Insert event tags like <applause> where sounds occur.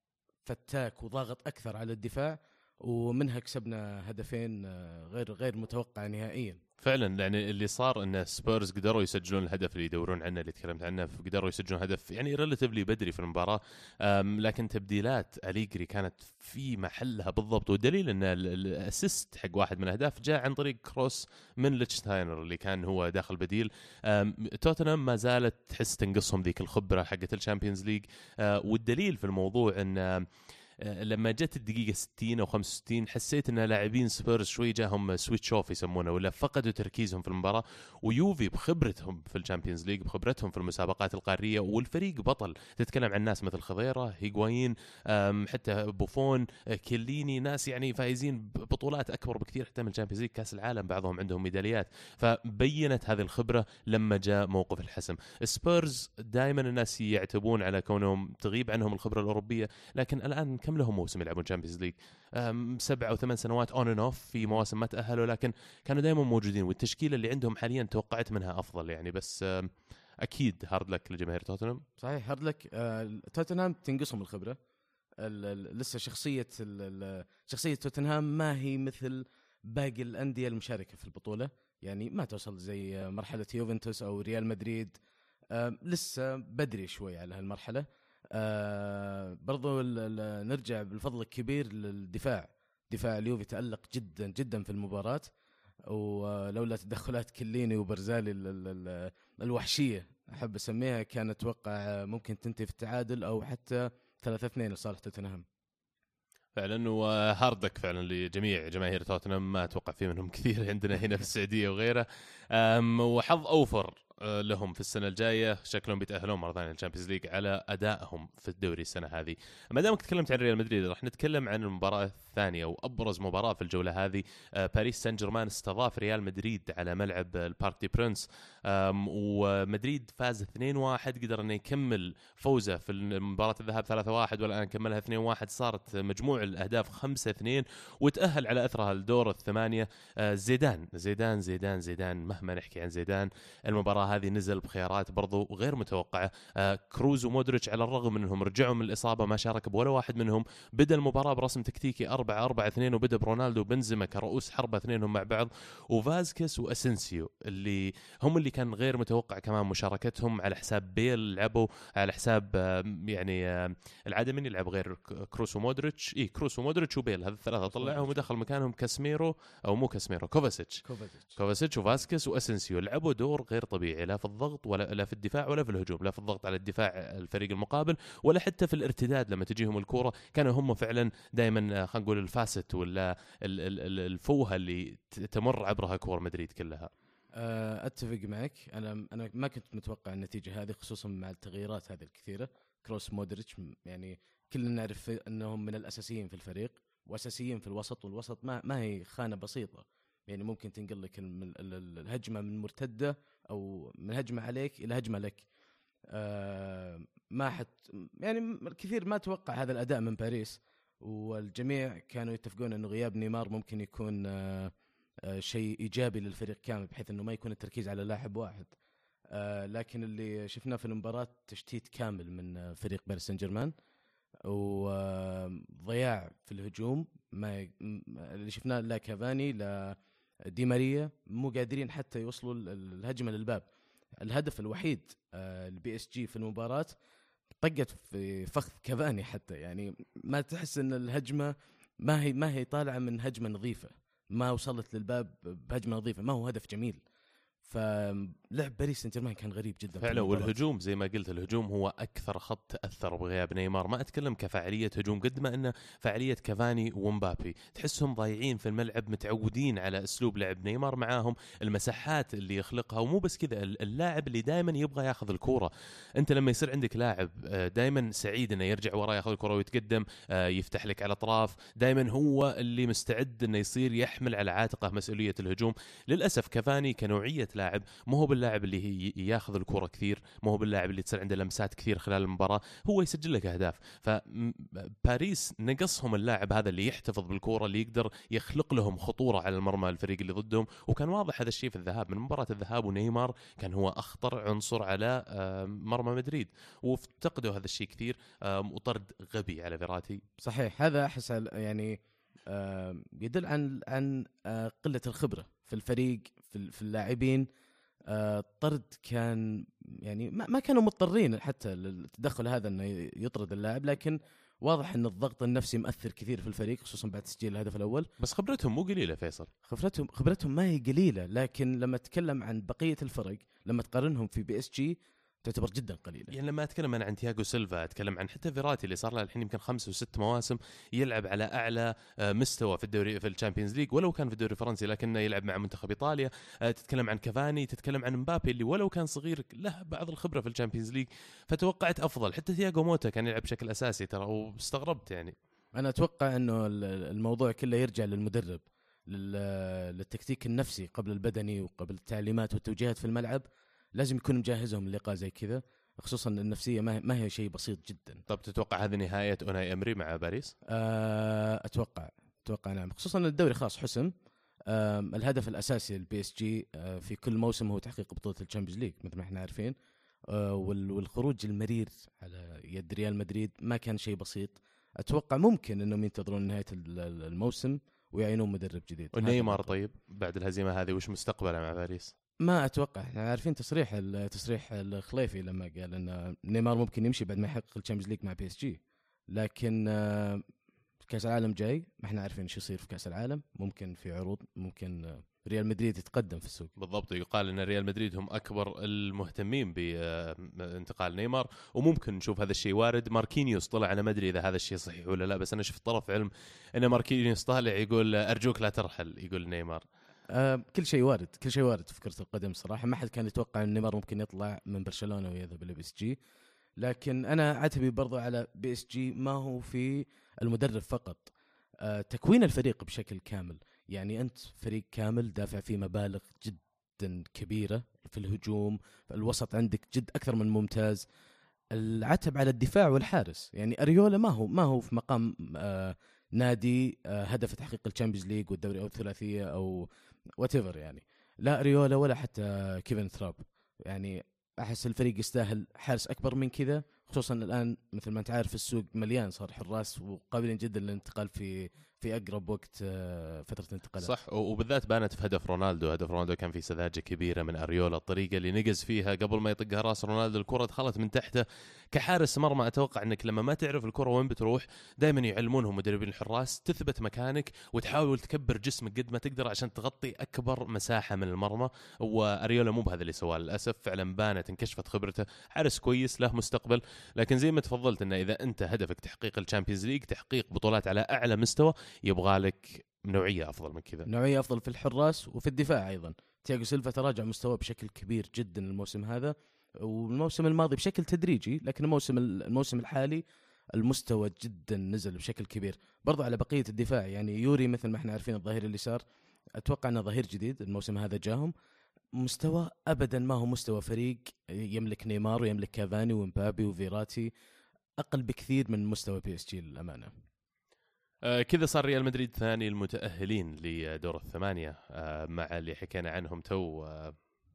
فتاك وضاغط أكثر على الدفاع ومنها كسبنا هدفين آه، غير غير متوقع نهائيا. فعلا يعني اللي صار إن سبيرز قدروا يسجلون الهدف اللي يدورون عنه اللي تكلمت عنه قدروا يسجلون هدف يعني ريلاتيفلي بدري في المباراة. لكن تبديلات أليجري كانت في محلها بالضبط. والدليل إن الاسيست حق واحد من الأهداف جاء عن طريق كروس من ليتشتاينر اللي كان هو داخل بديل. توتنهام ما زالت تحس تنقصهم ذيك الخبرة حقت الشامبيونز ليج أه، والدليل في الموضوع إن آه، لما جت الدقيقة 60 أو 65 حسيت إن لاعبين سبيرز شوي جاهم سويتش اوف يسمونه ولا فقدوا تركيزهم في المباراة. ويوفي بخبرتهم في الشامبيونز ليج بخبرتهم في المسابقات القارية والفريق بطل. تتكلم عن ناس مثل خضيرة هيغوايين حتى بوفون آه، كيليني ناس يعني فايزين بطولات أكبر بكثير حتى من الشامبيونز ليج. كأس العالم بعضهم عندهم ميداليات. فبينت هذه الخبرة لما جاء موقف الحسم. سبيرز دائما الناس يعتبون على كونهم تغيب عنهم الخبرة الأوروبية لكن الآن كم لهم موسم يلعبون تشامبيونز ليج سبع أو ثمان سنوات اون اند اوف في مواسم ما تأهلوا لكن كانوا دائما موجودين والتشكيلة اللي عندهم حاليا توقعت منها أفضل يعني بس أكيد هارد لك لجماهير توتنهام صحيح هارد لك آه، توتنهام تنقصهم الخبرة. لسه شخصية شخصية توتنهام ما هي مثل باقي الأندية المشاركة في البطولة. يعني ما توصل زي مرحلة يوفنتوس أو ريال مدريد لسه بدري شوي على هالمرحلة. آه برضو نرجع بالفضل الكبير للدفاع. دفاع اليوفي تألق جدا جدا في المباراة. ولولا تدخلات كليني وبرزالي الوحشية أحب أسميها كان أتوقع ممكن تنتهي في التعادل أو حتى 3 2 لصالح توتنهام. فعلا وهاردك فعلا لجميع جماهير توتنهام ما أتوقع في منهم <laughs> كثير عندنا هنا في السعودية وغيره. وحظ أوفر لهم في السنة الجاية. شكلهم بيتأهلون مرة ثانية للشامبيونز ليج على أدائهم في الدوري السنة هذه. ما دامك تكلمت عن ريال مدريد راح نتكلم عن المباراة الثانية وأبرز مباراة في الجولة هذه. آه، باريس سان جيرمان استضاف ريال مدريد على ملعب البارك دي برنس. ومدريد فاز 2-1 قدر انه يكمل فوزه في مباراه الذهاب 3-1 والآن كملها 2-1 صارت مجموع الأهداف 5-2 وتأهل على إثرها الدور الثمانية. آه، زيدان زيدان زيدان زيدان مهما نحكي عن زيدان المباراة هذه نزل بخيارات برضو غير متوقعة. آه، كروز ومودريتش على الرغم من انهم رجعوا من الإصابة ما شارك بولا واحد منهم. بدأ المباراة برسم تكتيكي 4 4 2 وبدأ برونالدو وبنزيما كرؤوس حربه اثنينهم مع بعض. وفازكس واسنسيو اللي هم اللي كان غير متوقع كمان مشاركتهم. على حساب بيل لعبوا على حساب آه، يعني آه، العاده من يلعب غير كروس ومودريتش. إي كروس ومودريتش وبيل هذه الثلاثة طلعهم ودخل مكانهم كاسميرو أو مو كاسميرو كوفاسيتش. كوفازيتش كوفاسيتش وفاسكس واسنسيو لعبوا دور غير طبيعي. لا في الضغط ولا لا في الدفاع ولا في الهجوم لا في الضغط على الدفاع الفريق المقابل ولا حتى في الارتداد لما تجيهم الكورة. كانوا هم فعلا دائما خلينا نقول الفاسد ولا ال- ال- ال- الفوهة اللي تمر عبرها كور مدريد كلها. آه، أتفق معك. أنا أنا ما كنت متوقع النتيجة هذه خصوصا مع التغييرات هذه الكثيرة. كروس مودريتش يعني كلنا نعرف أنهم من الأساسيين في الفريق وأساسيين في الوسط والوسط ما ما هي خانة بسيطة. يعني ممكن تنقل لك الهجمة من مرتدة أو من هجمة عليك إلى هجمة لك. آه، ما حت يعني الكثير ما توقع هذا الأداء من باريس والجميع كانوا يتفقون إنه غياب نيمار ممكن يكون آه، آه، شيء إيجابي للفريق كامل بحيث إنه ما يكون التركيز على لاعب واحد. لكن اللي شفناه في المباراة تشتيت كامل من فريق باريس سان جيرمان وضياع في الهجوم ما اللي شفناه لا كافاني لا دي ماريا مو قادرين حتى يوصلوا ال- ال- الهجمة للباب. الهدف الوحيد البي إس جي في المباراة طقت في فخذ كافاني حتى. يعني ما تحس إن الهجمة ما هي ما هي طالعة من هجمة نظيفة. ما وصلت للباب بهجمة نظيفة ما هو هدف جميل. فلعب باريس سان جيرمان كان غريب جدا فعلا. والهجوم زي ما قلت الهجوم هو أكثر خط تأثر بغياب نيمار. ما أتكلم كفاعلية هجوم قد ما انه فاعلية كافاني ومبابي. تحسهم ضايعين في الملعب متعودين على أسلوب لعب نيمار معاهم. المساحات اللي يخلقها ومو بس كذا ال- اللاعب اللي دائما يبغى ياخذ الكورة. أنت لما يصير عندك لاعب دائما سعيد إنه يرجع ورا ياخذ الكره ويتقدم آه، يفتح لك على اطراف دائما هو اللي مستعد إنه يصير يحمل على عاتقه مسؤولية الهجوم. للأسف كافاني كنوعية لاعب مو هو باللاعب اللي هي ياخذ الكرة كثير مو هو باللاعب اللي تصير عنده لمسات كثير خلال المباراة هو يسجل لك أهداف. فباريس نقصهم اللاعب هذا اللي يحتفظ بالكوره اللي يقدر يخلق لهم خطورة على المرمى الفريق اللي ضدهم. وكان واضح هذا الشيء في الذهاب من مباراة الذهاب ونيمار كان هو أخطر عنصر على آه، مرمى مدريد. وافتقدوا هذا الشيء كثير آه، وطرد غبي على فيراتي. صحيح هذا أحس يعني آه، يدل عن عن قلة الخبرة في الفريق. في ال- في اللاعبين آه، الطرد كان يعني ما كانوا مضطرين حتى للتدخل هذا إنه يطرد اللاعب لكن واضح إن الضغط النفسي مؤثر كثير في الفريق خصوصا بعد تسجيل الهدف الأول. بس خبرتهم مو قليلة فيصل. خبرتهم خبرتهم ما هي قليلة لكن لما تتكلم عن بقية الفرق لما تقارنهم في بي إس جي تعتبر جدا قليلة. يعني لما أتكلم أنا عن تياغو سيلفا أتكلم عن حتى فيراتي اللي صار له الحين يمكن خمس وست مواسم يلعب على أعلى آه، مستوى في الدوري في الشامبيونز ليج ولو كان في الدوري الفرنسي لكنه يلعب مع منتخب إيطاليا. آه، تتكلم عن كافاني تتكلم عن مبابي اللي ولو كان صغير له بعض الخبرة في الشامبيونز ليج فتوقعت أفضل. حتى تياغو موتا كان يلعب بشكل أساسي ترى واستغربت يعني. أنا أتوقع إنه ال- الموضوع كله يرجع للمدرب لل- للتكتيك النفسي قبل البدني وقبل التعليمات والتوجيهات في الملعب. لازم يكون مجهزهم للقاء زي كذا خصوصا النفسية ما هي, ما هي شيء بسيط جدا. طب تتوقع هذه نهاية أوناي أمري مع باريس؟ آه، أتوقع أتوقع نعم. خصوصا الدوري خلاص حسم. آم، الهدف الأساسي للبي اس جي آه، في كل موسم هو تحقيق بطولة الشامبيونز ليج مثل ما إحنا عارفين. وال- والخروج المرير على يد ريال مدريد ما كان شيء بسيط. أتوقع ممكن إنهم ينتظرون نهاية ال- ال- الموسم ويعينون مدرب جديد. ونيمار طيب بعد الهزيمة هذه وش مستقبله مع باريس؟ ما أتوقع. إحنا عارفين تصريح تصريح الخليفي لما قال إن نيمار ممكن يمشي بعد ما يحقق الشامبيونز ليج مع بي إس جي. لكن آه، كأس العالم جاي ما إحنا عارفين إيش يصير في كأس العالم. ممكن في عروض ممكن آه، ريال مدريد يتقدم في السوق. بالضبط يقال إن ريال مدريد هم أكبر المهتمين بانتقال نيمار. وممكن نشوف هذا الشيء وارد. ماركينيوس طلع أنا ما أدري إذا هذا الشيء صحيح ولا لا بس أنا شفت طرف علم إن ماركينيوس طالع يقول أرجوك لا ترحل. يقول نيمار. آه كل شيء وارد كل شيء وارد في كرة القدم صراحة. ما حد كان يتوقع إن نيمار ممكن يطلع من برشلونة ويذهب إلى إس جي. لكن أنا عتبي برضو على بي إس جي ما هو في المدرب فقط. آه تكوين الفريق بشكل كامل. يعني أنت فريق كامل دافع فيه مبالغ جدا كبيرة في الهجوم الوسط عندك جد أكثر من ممتاز. العتب على الدفاع والحارس. يعني أريولا ما هو ما هو في مقام آه نادي آه هدف تحقيق الشامبيونز ليج والدوري أو الثلاثية أو وات يعني. لا اريولا ولا حتى كيفن ثراب يعني أحس الفريق يستاهل حارس أكبر من كذا خصوصا الآن مثل ما أنت عارف السوق مليان صار حراس وقابلين جدا للانتقال في في أقرب وقت آه، فترة انتقالات صح وبالذات بانت في هدف رونالدو. هدف رونالدو كان في سذاجة كبيرة من أريولا الطريقة اللي نقز فيها قبل ما يطقها راس رونالدو الكرة دخلت من تحته. كحارس مرمى أتوقع إنك لما ما تعرف الكرة وين بتروح دائما يعلمونهم مدربين الحراس تثبت مكانك وتحاول تكبر جسمك قد ما تقدر عشان تغطي أكبر مساحة من المرمى. وأريولا مو بهذا اللي سواه للأسف فعلا بانت انكشفت خبرته حارس كويس له مستقبل. لكن زي ما تفضلت إنه إذا أنت هدفك تحقيق الشامبيونز ليج تحقيق بطولات على أعلى مستوى يبغى لك نوعية أفضل من كذا. نوعية أفضل في الحراس وفي الدفاع أيضا. تياجو سيلفا تراجع مستواه بشكل كبير جدا الموسم هذا والموسم الماضي بشكل تدريجي لكن الموسم الموسم الحالي المستوى جدا نزل بشكل كبير. برضو على بقية الدفاع يعني يوري مثل ما إحنا عارفين الظهير اليسار أتوقع إنه ظهير جديد الموسم هذا جاهم. مستوى ابدا ما هو مستوى فريق يملك نيمار ويملك كافاني ومبابي وفيراتي أقل بكثير من مستوى بي إس جي للأمانة. آه كذا صار ريال مدريد ثاني المتأهلين لدور الثمانية آه مع اللي حكينا عنهم تو آه